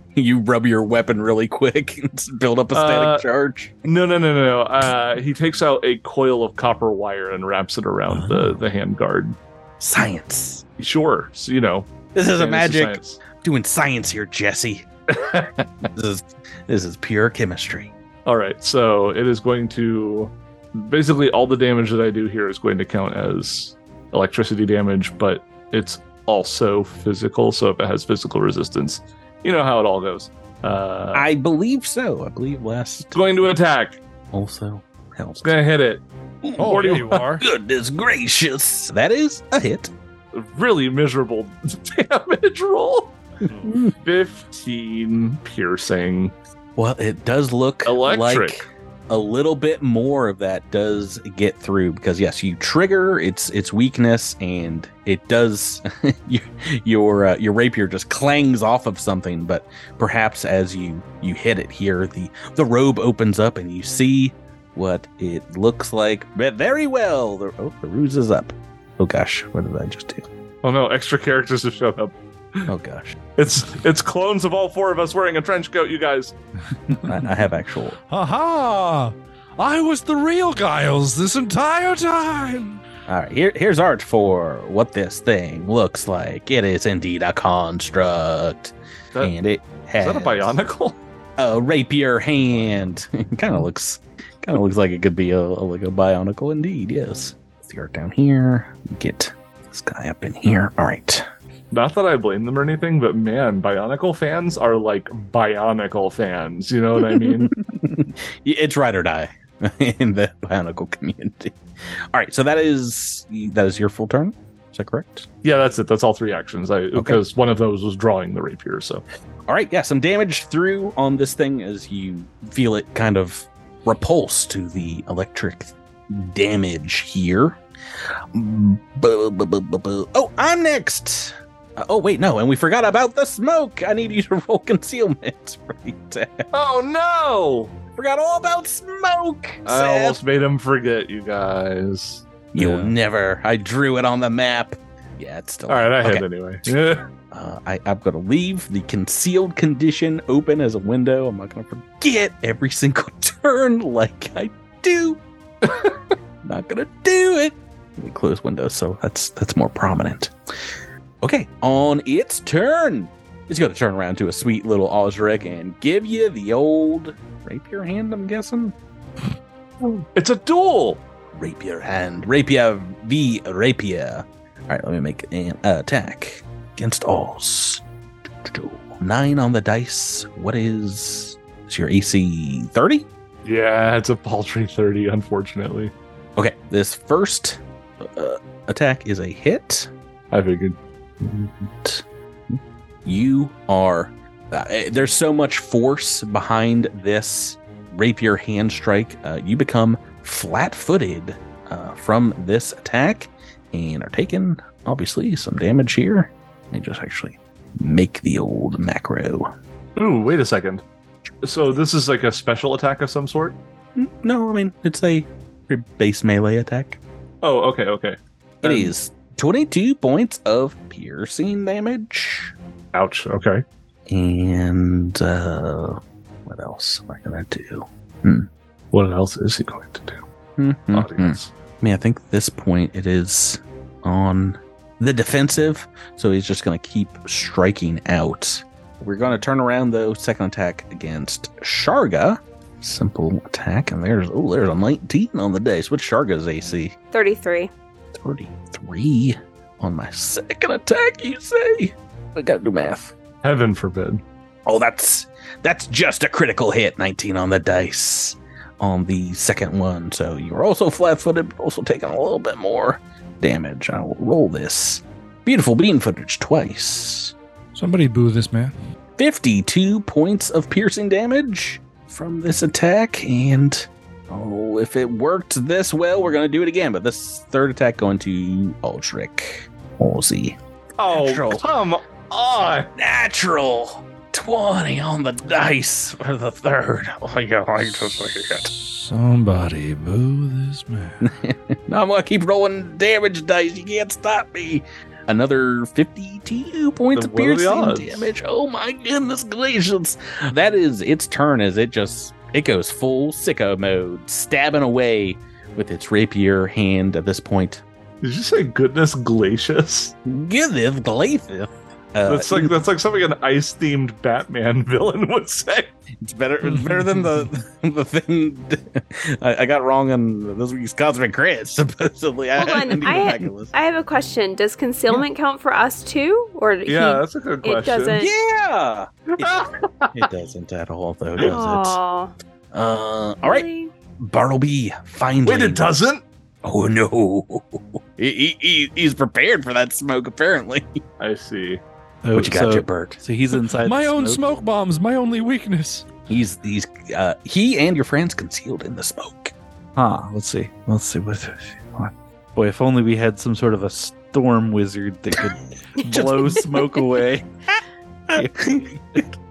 you rub your weapon really quick and build up a static Uh, charge No, no, no, no. no. Uh, he takes out a coil of copper wire and wraps it around Ah. the the hand guard. science Sure, so, you know this is a fantasy magic science. doing science here jesse this is this is pure chemistry All right, so it is going to basically all the damage that I do here is going to count as electricity damage, but it's also physical. So if it has physical resistance, you know how it all goes. Uh, i believe so i believe last it's going to attack. also helps. It's going to hit it. Oh, Forty- there you are. Goodness gracious. That is a hit. Really miserable damage roll. Hmm. Fifteen piercing. Well, it does look Electric. like a little bit more of that does get through because yes, you trigger its its weakness and it does your your, uh, your rapier just clangs off of something, but perhaps as you you hit it here, the the robe opens up and you see what it looks like. But very well, the, oh, the ruse is up. Oh gosh, what did I just do? Oh no! Extra characters have shown up. Oh gosh, It's it's clones of all four of us wearing a trench coat. You guys. I, I have actual Aha! I was the real Giles this entire time. All right, here, here's art for what this thing looks like. It is indeed a construct, That- and it Is has that a bionicle? a rapier hand. kind of looks, kind of looks like it could be a, a- like a bionicle indeed. Yes, Let's the art down here. Get this guy up in here. All right, Not that I blame them or anything, but man, Bionicle fans are like Bionicle fans. You know what I mean? it's ride or die in the bionicle community. All right, so that is that is your full turn. Is that correct? yeah, that's it. That's all three actions. I because one of those was drawing the rapier. So All right, yeah, some damage through on this thing as you feel it kind of repulse to the electric damage here. Bu- bu- bu- bu- bu- Oh, I'm next. Uh, oh wait, no, and we forgot about the smoke. I need you to roll concealment right there. oh no! Forgot all about smoke. I Seth. almost made him forget, you guys. You'll Yeah. never. I drew it on the map. Yeah, it's still All right, I hit Okay. anyway. Uh, I, I'm going to leave the concealed condition open as a window. I'm not going to forget every single turn like I do. not going to do it. We close windows, so that's that's more prominent. Okay, on its turn, it's going to turn around to a sweet little Osric and give you the old rapier hand. I'm guessing it's a duel. rapier hand, rapier v rapier. All right, let me make an attack against alls. Nine on the dice. What is, is your AC? Thirty. Yeah, it's a paltry thirty, unfortunately. Okay, this first uh, attack is a hit. I figured. You are. Uh, eh, there's so much force behind this rapier hand strike, uh, you become flat footed uh, from this attack and are taking, obviously, some damage here. Let me just actually make the old macro. Ooh, wait a second. So this is like a special attack of some sort? N- Mm, No, I mean, it's a your base melee attack. Oh, okay, okay. It Um, is 22 points of piercing damage. Ouch. Okay. And uh, what else am I going to do? What else is he going to do? Mm-hmm. Mhm. Audience. I mean, I think at this point it is on the defensive, so he's just going to keep striking out. We're going to turn around though. Second attack against Sharga. Simple attack, and there's oh, there's a 19 on the dice. What's Sharga's AC? 33. 33 on my second attack. You say? I got to do math. Heaven forbid. Oh, that's that's just a critical hit. 19 on the dice on the second one. So you're also flat-footed, but also taking a little bit more damage. I will roll this beautiful bean footage twice. Somebody boo this man. 52 points of piercing damage from this attack, and oh, if it worked this well, we're gonna do it again. But this third attack going to Ultrich. Aussie. Oh, Natural. come on. Natural 20 on the dice for the third. Oh yeah, I just like it. Somebody boo this man. No, I'm gonna keep rolling damage dice. You can't stop me. Another 52 points Then of what are the piercing odds? damage. Oh my goodness, Galatians. That is its turn as it just it goes full sicko mode, stabbing away with its rapier hand at this point. Did you say goodness glacius? Giveth Glathith. Uh, that's like that's like something an ice themed Batman villain would say. It's better. It's better than the the thing I, I got wrong on this week's cosmic crit. Supposedly, Hold on, need to go I- and listen. I have a question. Does concealment count for us too? Or he- Yeah, that's a good it question. doesn't- Yeah, it doesn't at all, though, does it? Aw, Uh, all right, really? Bartleby, finally. Wait, it doesn't? Oh no, he, he, he, he's prepared for that smoke apparently. I see. Oh, what you got, so, your bird? so he's inside my the own smoke. smoke bombs, my only weakness. He's he's uh, he and your friends concealed in the smoke. Huh, let's see. Let's see what hold on. Boy, if only we had some sort of a storm wizard that could blow smoke away.